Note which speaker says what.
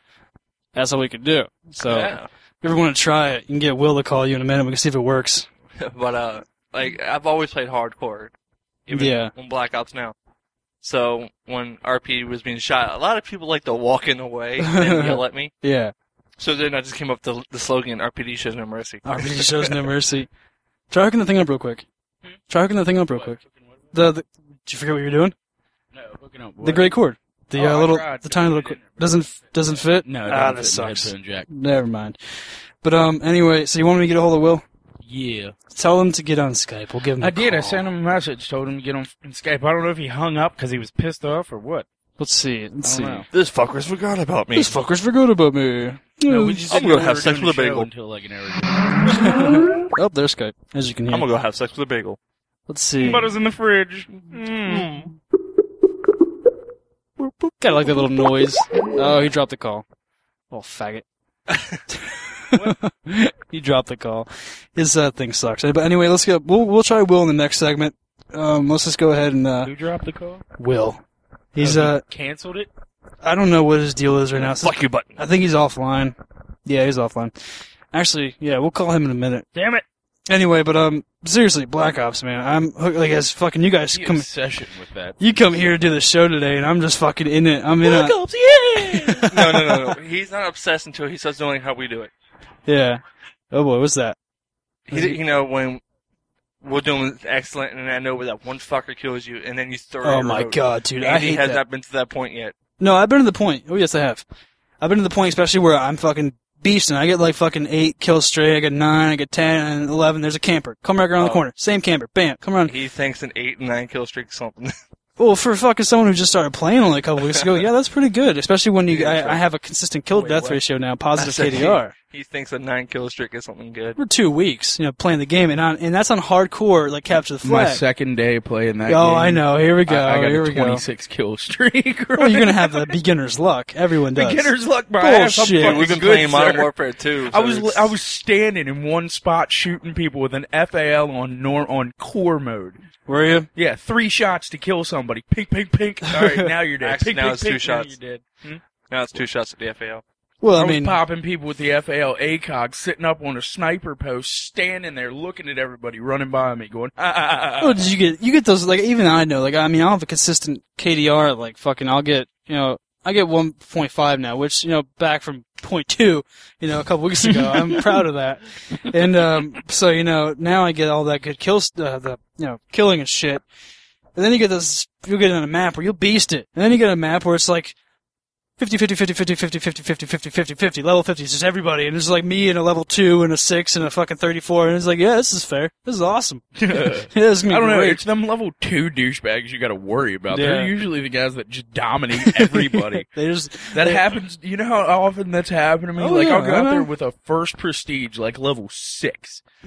Speaker 1: That's all we could do. So
Speaker 2: Yeah.
Speaker 1: if you ever want to try it, you can get Will to call you in a minute. We can see if it works.
Speaker 2: but uh, like I've always played hardcore, even
Speaker 1: Yeah.
Speaker 2: on Black Ops now. So when RP was being shot, a lot of people like to walk in the way and yell at me.
Speaker 1: Yeah.
Speaker 2: So then I just came up with the, the slogan "RPD shows no mercy."
Speaker 1: RPD shows no mercy. Try hooking the thing up real quick. Try hooking the thing up real quick. The, the did you forget what you're doing?
Speaker 3: No, hooking up.
Speaker 1: The gray cord. The
Speaker 3: Oh,
Speaker 1: uh, little,
Speaker 3: tried
Speaker 1: the tiny little
Speaker 3: it
Speaker 1: cord
Speaker 3: in there.
Speaker 1: doesn't doesn't fit.
Speaker 3: No, it
Speaker 1: ah,
Speaker 3: doesn't
Speaker 1: that
Speaker 3: fit
Speaker 1: sucks.
Speaker 3: jack.
Speaker 1: Never mind. But um, anyway, so you want me to get a hold of Will?
Speaker 3: Yeah,
Speaker 1: Tell him to get on Skype. We'll give him. a
Speaker 3: I did. I sent him a message, told him to get on f- Skype. I don't know if he hung up because he was pissed off or what.
Speaker 1: Let's see. Let's
Speaker 3: I
Speaker 1: see.
Speaker 3: don't know.
Speaker 2: This fuckers forgot about me.
Speaker 1: These fuckers forgot about me.
Speaker 3: No, we just
Speaker 2: I'm gonna
Speaker 3: know
Speaker 2: have sex with a bagel.
Speaker 3: until like an hour.
Speaker 1: Oh, there's Skype, as you can hear.
Speaker 2: I'm gonna go have sex with a bagel.
Speaker 1: Let's see.
Speaker 3: Butter's in the fridge. Mm.
Speaker 1: Kind of like that little noise. Oh, he dropped the call. Oh, faggot. he dropped the call. His uh, thing sucks. But anyway, let's go. We'll we'll try Will in the next segment. Um, let's just go ahead and uh,
Speaker 3: Who dropped the call?
Speaker 1: Will. He's
Speaker 3: Oh, he
Speaker 1: uh,
Speaker 3: canceled it.
Speaker 1: I don't know what his deal is right now.
Speaker 2: Fuck you, button.
Speaker 1: I think he's offline. Yeah, he's offline. Actually, yeah, we'll call him in a minute.
Speaker 3: Damn it!
Speaker 1: Anyway, but um, seriously, Black Ops, man, I'm hooked- like as fucking you guys come.
Speaker 3: obsession with that.
Speaker 1: You come here to do the show today, and I'm just fucking in it. I'm in a
Speaker 2: Ops, yeah. no, no, no, no. He's not obsessed until he starts knowing how we do it.
Speaker 1: yeah. Oh boy, what's that?
Speaker 2: He, you know, when we're doing excellent, and I know where that one fucker kills you, and then you throw.
Speaker 1: Oh my
Speaker 2: road.
Speaker 1: god, dude, I
Speaker 2: Andy
Speaker 1: hate
Speaker 2: has
Speaker 1: that.
Speaker 2: not been to that point yet.
Speaker 1: No, I've been to the point. Oh yes, I have. I've been to the point, especially where I'm fucking beasting. I get like fucking eight kills straight. I get nine. I get ten and eleven. There's a camper. Come right around the
Speaker 2: Oh.
Speaker 1: corner. Same camper. Bam. Come around.
Speaker 2: He thinks an eight and nine kill streak is something.
Speaker 1: Well, for fucking someone who just started playing only a couple weeks ago, yeah, that's pretty good. Especially when you, I. I have a consistent kill
Speaker 3: Wait,
Speaker 1: death
Speaker 3: what?
Speaker 1: ratio now, positive KDR.
Speaker 2: He thinks a nine kill streak is something good.
Speaker 1: For two weeks, you know, playing the game, and on, and that's on hardcore, like capture the flag.
Speaker 3: My second day playing that.
Speaker 1: oh,
Speaker 3: game,
Speaker 1: I know. Here we go.
Speaker 3: I, I got
Speaker 1: Here
Speaker 3: a
Speaker 1: we go.
Speaker 3: 26 kill streak.
Speaker 1: Well, you're gonna have the beginner's luck. Everyone does.
Speaker 3: beginner's luck, my ass. I'm
Speaker 1: Bullshit.
Speaker 3: fucking
Speaker 2: We've been
Speaker 3: good,
Speaker 2: playing Modern
Speaker 3: sir.
Speaker 2: Warfare 2.
Speaker 3: I was
Speaker 2: it's-
Speaker 3: I was standing in one spot shooting people with an FAL on norm on core mode.
Speaker 1: Were you?
Speaker 3: Yeah, three shots to kill somebody. Pink, pink, pink. All right, now you're dead.
Speaker 2: Actually,
Speaker 3: Pink,
Speaker 2: now
Speaker 3: pink,
Speaker 2: it's two
Speaker 3: pink, now
Speaker 2: shots.
Speaker 3: you're dead. Hmm?
Speaker 2: now it's two shots at the FAL.
Speaker 1: Well,
Speaker 3: I,
Speaker 1: I mean,
Speaker 3: popping people with the FAL ACOG, sitting up on a sniper post, standing there looking at everybody running by me, going, ah, ah, ah, ah.
Speaker 1: Oh, did you get you get those like even I know like I mean I'll have a consistent KDR like fucking I'll get you know I get 1.5 now which you know back from 0.2 you know a couple weeks ago I'm proud of that. And um so you know now I get all that good kills uh, the you know killing and shit. And then you get this you'll get on a map where you'll beast it. And then you get a map where it's like 50, 50, 50, 50, 50, 50, 50, 50, 50, 50, level 50 is just everybody, and it's like me and a level 2 and a 6 and a fucking 34, and it's like, yeah, this is fair. This is awesome. yeah, this is
Speaker 3: I don't know.
Speaker 1: great.
Speaker 3: It's them level two douchebags you got to worry about.
Speaker 1: Yeah.
Speaker 3: They're usually the guys that just dominate everybody.
Speaker 1: they just
Speaker 3: That
Speaker 1: they-
Speaker 3: happens. You know how often that's happened to me.
Speaker 1: Oh,
Speaker 3: like
Speaker 1: yeah,
Speaker 3: I'll go out there with a first prestige, like level six,